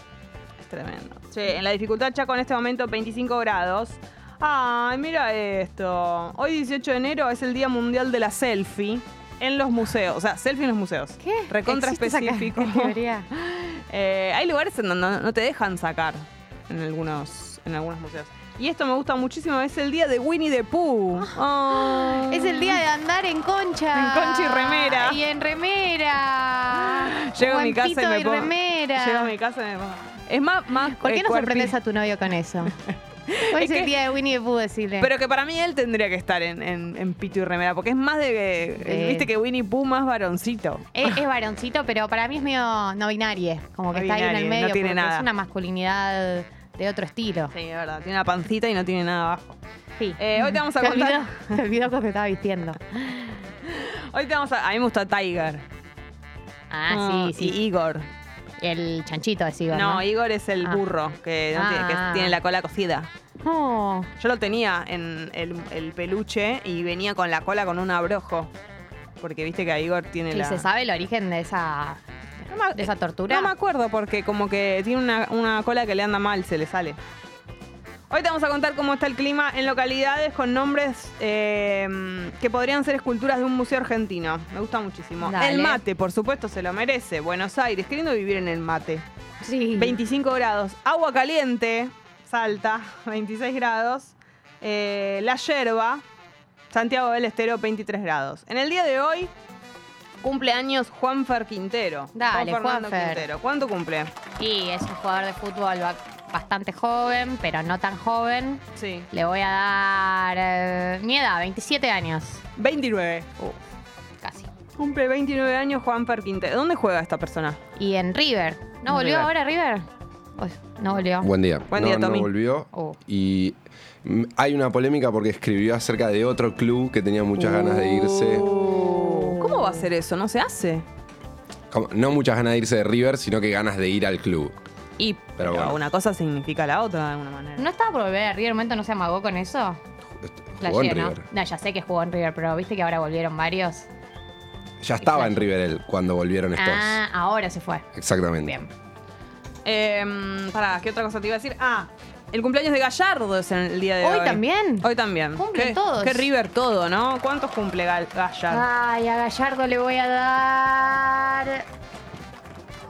Es tremendo. Che, en la dificultad Chaco en este momento 25 grados. Ay, mira esto. Hoy 18 de enero es el Día Mundial de la Selfie en los museos. O sea, selfie en los museos. ¿Qué? Recontra ¿Existe esa específico. categoría? Eh, hay lugares en donde no te dejan sacar en algunos, en algunos museos. Y esto me gusta muchísimo, es el día de Winnie the Pooh. Ah. Es el día de andar en concha. En concha y remera. Y en remera. Llego a mi casa y Guantito me pongo- remera. Llego a mi casa y me pongo- Es más, más ¿Por eh, qué no cuerpi- sorprendes a tu novio con eso? Hoy Es es, que- el día de Winnie the Pooh, decirle. Pero que para mí él tendría que estar en, en- en pito y remera, porque es más de... De- Viste que Winnie Pooh más varoncito. Es, es varoncito, pero para mí es medio no binario. Como que No está ahí en binarie, el no medio. tiene porque nada. Es una masculinidad de otro estilo. Sí, es verdad. Tiene una pancita y no tiene nada abajo. Sí. Eh, hoy te vamos a Se contar- olvidó- se olvidó cómo se estaba vistiendo. Hoy te vamos a... A mí me gusta Tiger. Mm, Ah, sí, Y sí. Igor. el chanchito de Sigor, No, ¿no? Igor es el Ah. burro que, no tiene, que Ah. tiene la cola cocida. Oh, Yo lo tenía en el, el peluche y venía con la cola con un abrojo. Porque viste que a Igor tiene ¿Y la. se sabe el origen de esa, No me ac- de esa tortura? No me acuerdo porque como que tiene una, una cola que le anda mal, se le sale. Hoy te vamos a contar cómo está el clima en localidades con nombres eh, que podrían ser esculturas de un museo argentino. Me gusta muchísimo. Dale. El mate, por supuesto, se lo merece. Buenos Aires, queriendo vivir en el mate. sí. 25 grados. Agua caliente, Salta, 26 grados. Eh, la yerba, Santiago del Estero, 23 grados. En el día de hoy, cumpleaños Juanfer Quintero. Dale, Juan Fernando Juanfer. Quintero. ¿Cuánto cumple? Y es un jugador de fútbol ba- bastante joven, pero no tan joven. Sí. Le voy a dar eh, mi edad, 27 años, 29. casi. Cumple 29 años Juan Quintero. ¿Dónde juega esta persona? Y en River. ¿No volvió River. ahora River? Uy, no volvió. Buen día. Buen no, día, no Tommy. volvió. Oh. Y mm, hay una polémica porque escribió acerca de otro club que tenía muchas ganas de irse. Uh, ¿Cómo va a ser eso? ¿No se hace? Como- no muchas ganas de irse de River, sino que ganas de ir al club. Y pero bueno. una cosa significa la otra de alguna manera. ¿No estaba por volver a River? ¿En un momento no se amagó con eso? Jugó en Flashé, ¿no? River. No, ya sé que jugó en River, pero viste que ahora volvieron varios. Ya estaba en River él cuando volvieron estos. Ah, ahora se fue. Exactamente. Bien. Eh, pará, ¿qué otra cosa te iba a decir? Ah, el cumpleaños de Gallardo es el día de hoy. ¿Hoy también? Hoy también. Cumplen Qué- todos. Ah. Qué River todo, ¿no? ¿Cuántos cumple Gal- Gallardo? Ay, a Gallardo le voy a dar